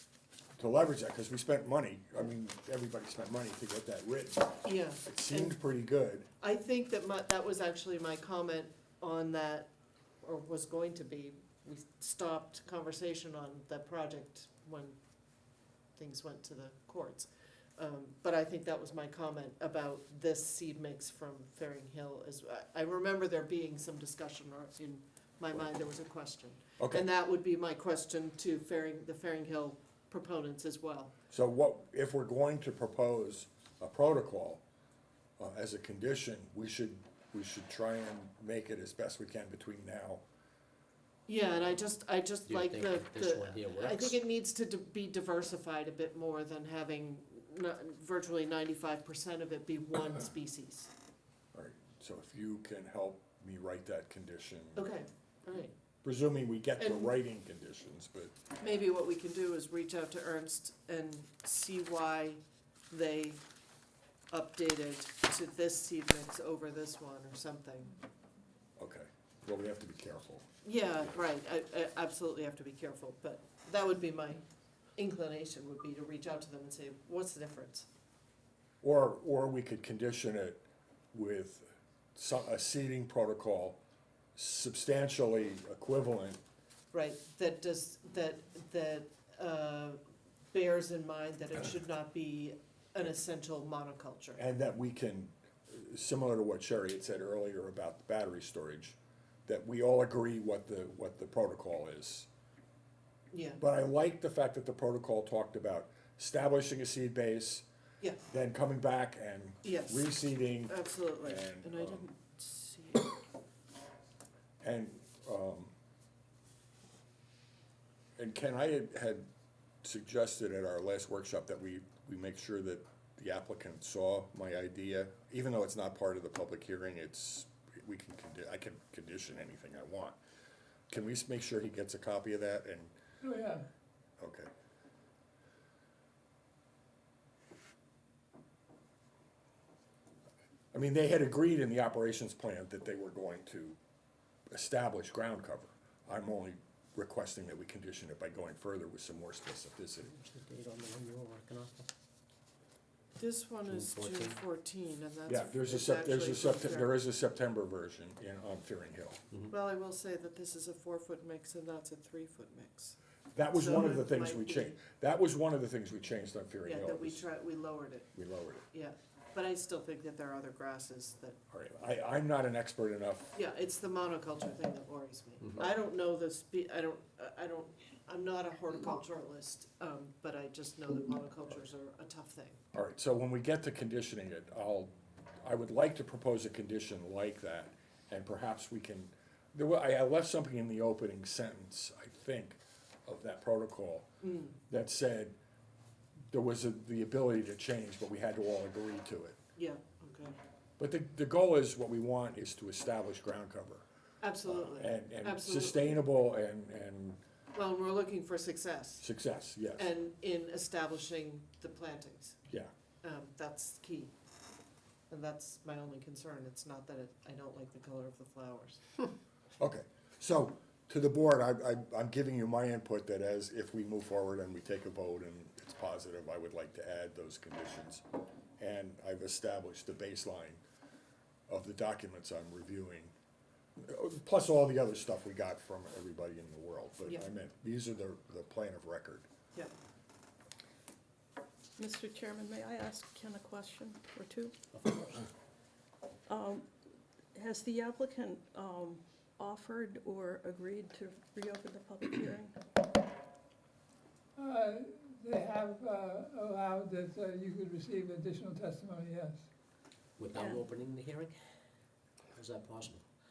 to leverage that, cause we spent money, I mean, everybody spent money to get that written. yeah. It And seemed pretty good, I think that my, that was actually my comment on that, or was going to be, we stopped conversation on that project when things went to the courts. Um, but I think that was my comment about this seed mix from Fairing Hill is, I, I remember there being some discussion or in my mind, there was a question. okay, And that would be my question to Fairing, the Fairing Hill proponents as well. so what, if we're going to propose a protocol, uh, as a condition, we should, we should try and make it as best we can between now. Yeah, and I just, I just Do you like think the, that this the, one here I works? think it needs to di- be diversified a bit more than having n- virtually ninety-five percent of it be one species. Alright, so if you can help me write that condition, Okay, all right. presuming we get the And- writing conditions, but. Maybe what we can do is reach out to Ernst and see why they updated to this seed mix over this one or something. Okay, well, we have to be careful. Yeah, right, I, I absolutely have to be careful, but that would be my inclination, would be to reach out to them and say, what's the difference? Or, or we could condition it with some, a seating protocol substantially equivalent. Right, that does, that, that uh, bears in mind that it should not be an essential monoculture. And that we can, similar to what Sherry had said earlier about the battery storage, that we all agree what the, what the protocol is. Yeah, But I like the fact that the protocol talked about establishing a seed base, yeah, then coming back and Yes. reseeding, absolutely. And, And I um, didn't see, it. And, um, and Ken, I had, had suggested at our last workshop that we, we make sure that the applicant saw my idea, even though it's not part of the public hearing, it's, we can, condi- I can condition anything I want. Can we s- make sure he gets a copy of that and, Oh, yeah. okay, I mean, they had agreed in the operations plan that they were going to establish ground cover. I'm only requesting that we condition it by going further with some more specificity. What's the date on the one you were working off of? this one is June June 14. fourteen, and that's. Yeah, there's a it's Sep, there's actually a September, from there is a September version in, on Fearing Hill. Fran- Well, I will say that this is a four-foot mix and that's a three-foot mix. That was So one of the it things might we be- changed, that was one of the things we changed on Fearing Yeah, Hill. that we was tried, we lowered it, We lowered yeah. But I still think that there are other grasses that it, all right, I, I'm not an expert enough, Yeah, it's the monoculture thing that worries me. I don't know the spe, I don't, I don't, I'm not a horticulturalist, um, but I just know that monocultures are a tough thing. all right, so when we get to conditioning it, I'll, I would like to propose a condition like that, and perhaps we can, there wa, I, I left something in the opening sentence, I think, of that protocol, Mm. that said, there was a- the ability to change, but we had to all agree to it. Yeah, okay, But the, the goal is, what we want is to establish ground cover. absolutely, Uh, And, and absolutely. sustainable and, and Well, we're looking for success success, yes, and in establishing the plantings, yeah. um, that's key. And that's my only concern, it's not that it, I don't like the color of the flowers. Okay, so to the board, I, I, I'm giving you my input that as if we move forward and we take a vote and it's positive, I would like to add those conditions. And I've established the baseline of the documents I'm reviewing, uh, plus all the other stuff we got from everybody in the world. But Yeah. I meant, these are the, the plan of record. Yeah, Mr. Chairman, may I ask Ken a question or two? Um, Has the applicant um, offered or agreed to reopen the public hearing? Uh, They have uh, allowed that uh, you could receive additional testimony, yes. Without Yeah. opening the hearing? How's that possible?